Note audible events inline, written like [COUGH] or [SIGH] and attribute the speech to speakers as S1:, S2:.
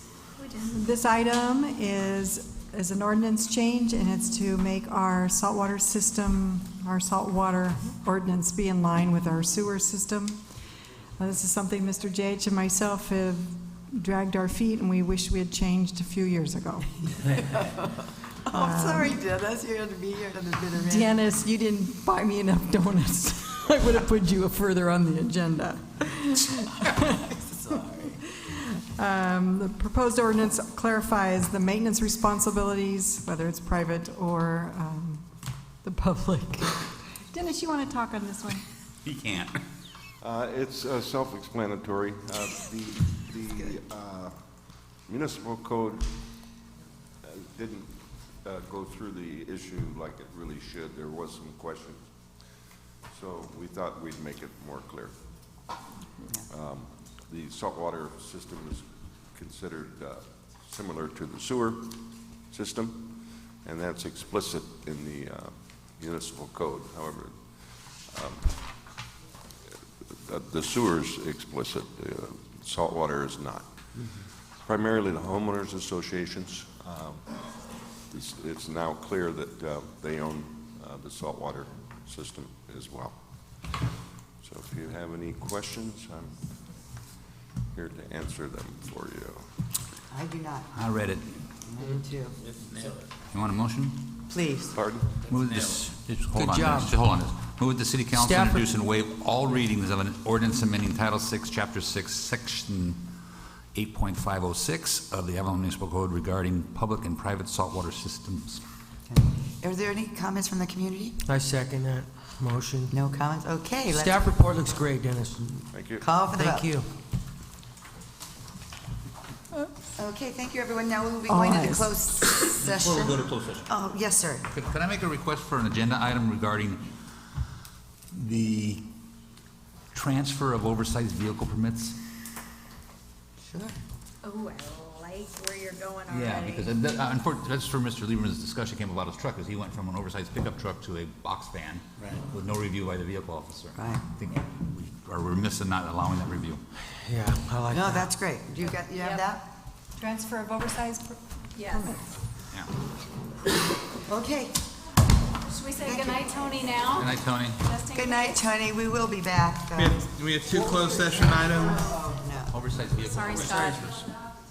S1: This item is, is an ordinance change, and it's to make our saltwater system, our saltwater ordinance be in line with our sewer system. Uh, This is something Mr. J.H. and myself have dragged our feet, and we wish we had changed a few years ago.
S2: [LAUGHS] Oh, sorry, Dennis, you had to be here to the bitter end.
S1: Dennis, you didn't buy me enough donuts. [LAUGHS] I would have put you further on the agenda. [LAUGHS] Um, The proposed ordinance clarifies the maintenance responsibilities, whether it's private or um, the public. Dennis, you want to talk on this one?
S3: He can't.
S4: Uh, It's uh, self-explanatory. Uh, The the, uh, municipal code uh, didn't uh, go through the issue like it really should. There was some questions. So we thought we'd make it more clear. Um, The saltwater system is considered uh, similar to the sewer system, and that's explicit in the uh, municipal code. However, uh, The sewer's explicit, uh, saltwater is not. Primarily the homeowners associations, um, it's- it's now clear that uh, they own uh, the saltwater system as well. So if you have any questions, I'm here to answer them for you.
S2: I do not,
S3: I read it.
S2: I do too.
S3: You want a motion?
S2: Mm. Please.
S4: Pardon?
S3: Move this, just hold on,
S5: Good job.
S3: just hold on. Move the city council
S5: Stafford.
S3: introduce and waive all readings of an ordinance amending Title VI, Chapter 6, Section 8.506 of the Avalon Municipal Code regarding public and private saltwater systems.
S2: Are there any comments from the community?
S5: I second that motion.
S2: No comments? Okay, let's
S5: Staff report looks great, Dennis.
S4: Thank you.
S2: call for the vote.
S5: Thank you.
S2: Okay, thank you, everyone. Now we'll be
S1: All
S2: going to the
S1: eyes.
S2: closed session.
S3: closed session.
S2: Oh, yes, sir.
S3: Could could I make a request for an agenda item regarding the transfer of oversized vehicle permits?
S2: Sure.
S6: Oh, I like where you're going already.
S3: Yeah, because uh, that- uh, unfortunately, that's where Mr. Lieberman's discussion came about his truck, is he went from an oversized pickup truck to a box van with no review by the vehicle officer.
S2: Right.
S3: I think we are remiss in not allowing that review.
S5: Yeah, I like
S2: No,
S5: that.
S2: that's great. Do you got, you have
S6: Yep.
S2: that?
S1: Transfer of oversized
S6: Yes.
S3: Yeah.
S2: Okay.
S6: Should we say
S2: Thank you.
S6: goodnight, Tony, now?
S3: Good night, Tony.
S6: Justin,
S2: Good night, Tony. We will be back. uh,
S7: We have, we have two closed session items,
S2: Oh, no.
S3: Oversized vehicle.
S6: Sorry,
S3: oversized
S6: Scott.
S3: versus-